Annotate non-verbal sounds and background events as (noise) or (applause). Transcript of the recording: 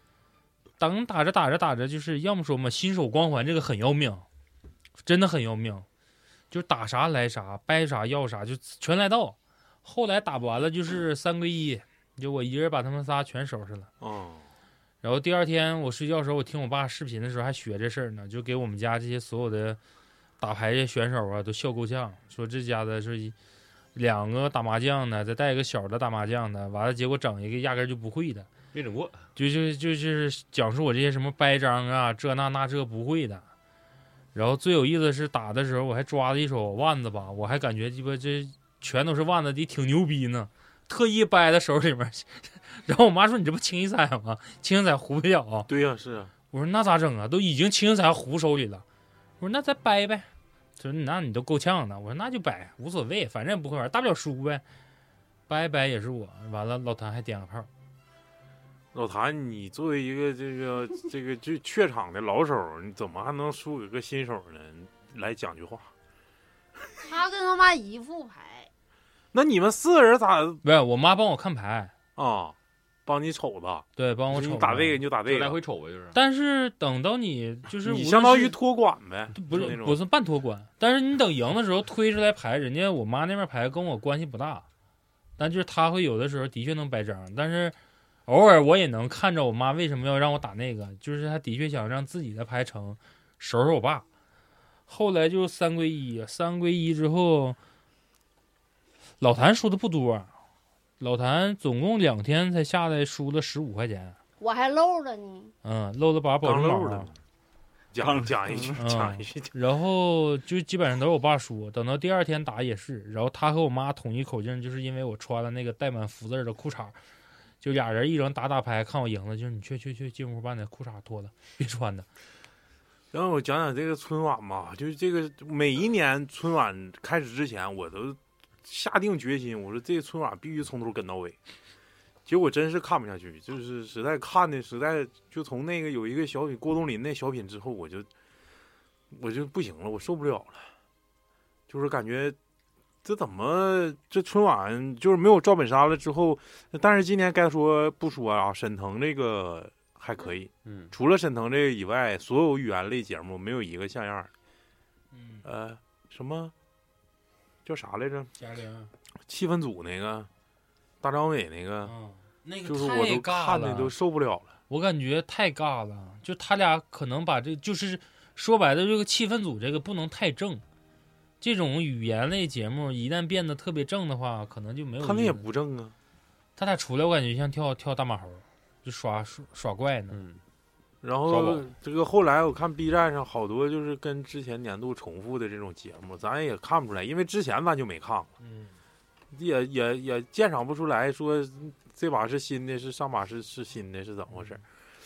等打着打着打着，就是要么说嘛，新手光环这个很要命，真的很要命，就打啥来啥，掰啥要啥，就全来到。后来打不完了，就是三归一，就我一人把他们仨全收拾了。嗯，然后第二天我睡觉的时候，我听我爸视频的时候还学这事儿呢，就给我们家这些所有的打牌的选手啊都笑够呛，说这家的说一两个打麻将的，再带一个小的打麻将的，完了结果整一个压根儿就不会的，没整过，就就就就是讲述我这些什么掰张啊，这那那这不会的。然后最有意思的是打的时候，我还抓了一手腕子吧，我还感觉鸡巴这全都是腕子，得挺牛逼呢。特意掰在手里面， (laughs) 然后我妈说：“你这不清一色吗？清一色糊不了啊。”对呀，是啊，我说那咋整啊？都已经清彩糊手里了。我说那再掰呗。他说那你都够呛的。我说那就掰，无所谓，反正也不会玩，大不了输呗。掰掰也是我。完了，老谭还点个炮。老谭，你作为一个这个这个这怯场的老手，你怎么还能输给个新手呢？来讲句话。他跟他妈一副牌，那你们四个人咋不是我妈帮我看牌，啊？帮你瞅的，对，帮我瞅你着。打这个你就打这就来个，回瞅呗，就是。但是等到你就是你无论相当于是托管呗，不就那是种不是半托管，但是你等赢的时候推出来牌，人家我妈那边牌跟我关系不大，但就是她会有的时候的确能摆张，但是偶尔我也能看着我妈为什么要让我打那个，就是她的确想让自己的牌成，收拾我爸。后来就三归一，三归一之后，老谭输的不多，啊老谭总共两天才下来输了十五块钱，我还漏了呢。嗯，漏了把保刚证漏毛了啊，， (laughs) 讲讲一句，嗯讲一句，然后就基本上都是我爸说。等到第二天打也是，然后他和我妈统一口径，就是因为我穿了那个带满福字儿的裤衩儿，就俩人一人打打牌，看我赢了，就是你去去去进屋把你的裤衩儿脱了，别穿的。然后我讲讲这个春晚吧，就是这个每一年春晚开始之前，我都下定决心，我说这春晚必须从头跟到尾。结果真是看不下去，就是实在看的实在就从那个有一个小品郭冬临那小品之后，我就我就不行了，我受不了了，就是感觉这怎么这春晚就是没有赵本山了之后，但是今年该说不说啊，沈腾这个还可以，嗯，除了沈腾这个以外，所有语言类节目没有一个像样儿的。嗯，呃，什么叫啥来着？加玲，气氛组那个，大张伟那个，嗯，那啊就是我都看的都受不了了。我感觉太尬了，就他俩可能把这就是说白了，这个气氛组这个不能太正。这种语言类节目一旦变得特别正的话，可能就没有他那意也思不正啊。他俩出来，我感觉像跳跳大马猴，就耍耍耍怪呢。嗯，然刷后宝这个后来我看 B 站上好多就是跟之前年度重复的这种节目，咱也看不出来，因为之前咱就没看过，嗯，也也也鉴赏不出来说这把是新的，是上把是是新的，是怎么回事？